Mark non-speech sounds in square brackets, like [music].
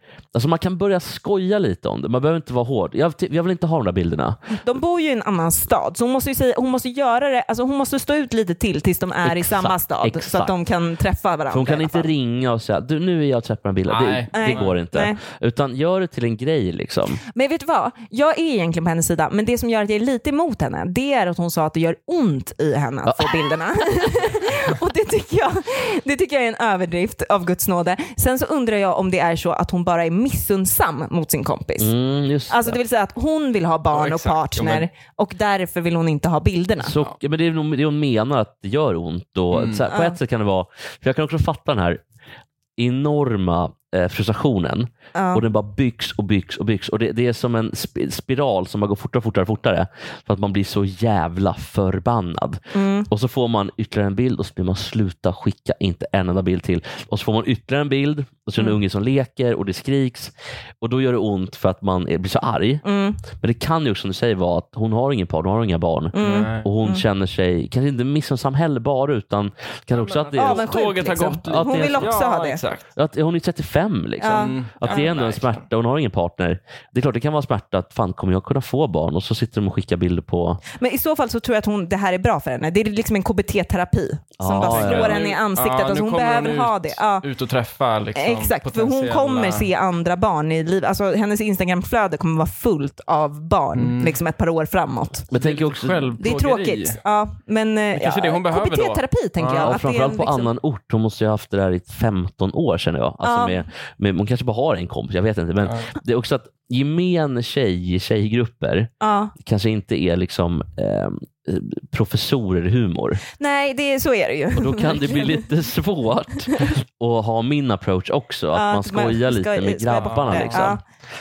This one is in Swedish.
Alltså man kan börja skoja lite om det, man behöver inte vara hård. Jag, jag vill inte ha de där bilderna. De bor ju i en annan stad, så hon måste, ju säga, hon måste göra det, alltså hon måste stå ut lite till tills de är i Exakt, samma stad så att exakt. de kan träffa varandra. För hon kan i alla inte fall. ringa och säga du nu är jag trött på den bilden. Nej. Det, Nej. det går inte. Nej. Utan gör det till en grej liksom. Men vet du vad? Jag är egentligen på hennes sida, men det som gör att jag är lite emot henne, det är att hon sa att det gör ont i henne att få bilderna. [laughs] och det tycker, jag, det tycker jag är en överdrift av Guds nåde. Sen så undrar jag om det är så att hon bara är missundsam mot sin kompis. Mm, just Alltså det det. vill säga att hon vill ha barn Ja, och exakt. partner Jo, men- och därför vill hon inte ha bilderna. Så, ja. men det är nog det hon menar att det gör ont. Och, så här, på ett sätt kan det vara, för jag kan också fatta den här enorma eh, frustrationen Ja. och den bara byggs och byggs och byggs. Och det, det är som en sp- spiral som bara går fortare och fortare, och fortare för att man blir så jävla förbannad. Mm. Och så får man ytterligare en bild och så blir man sluta skicka inte en enda bild till. Och så får man ytterligare en bild och så är det en Mm. unge som leker och det skriks. Och då gör det ont för att man är, blir så arg. Mm. Men det kan ju också som du säger vara att hon har ingen par, hon har inga barn. Mm. Nej. Och hon Mm. känner sig, kanske inte missunnsamhäll bara, utan kanske också att, det är, Avundsjuk, Tåget har liksom. gått. Att Hon det- vill också ja, ha det. Exakt. att hon är 35 liksom. Ja. Mm. Att det är ändå en nej. smärta, hon har ingen partner. Det är klart det kan vara smärta att fan kommer jag kunna få barn? Och så sitter de och skickar bilder på... Men i så fall så tror jag att hon, det här är bra för henne. Det är liksom en KBT-terapi som Ja, bara ja, slår ja. henne i ansiktet. Eh, Ja, nu alltså, hon kommer behöver ut, ha det. Ja. Ut och träffa liksom, Exakt, för hon potentiella- kommer se andra barn i livet. Alltså, hennes Instagram-flöde kommer vara fullt av barn Mm. liksom ett par år framåt. Men tänk lite också, Det är självplågeri. tråkigt. Ja, men, eh, kanske ja, det hon behöver då. KBT-terapi tänker Ja, jag. och att det är en framförallt på liksom- annan ort. Hon måste ju ha haft det där i 15 år känner jag. Alltså Ja. med, med, hon kanske bara har en kompis, jag vet inte. Men Ja. det är också att gemene tjej i tjejgrupper Ja. kanske inte är liksom eh, professorer i humor. Nej, det, så är det ju. Och då kan det [laughs] bli lite svårt att ha min approach också. Att Ja, man att skojar man lite skoj- med skojar bort grabbarna. det. Liksom. Ja.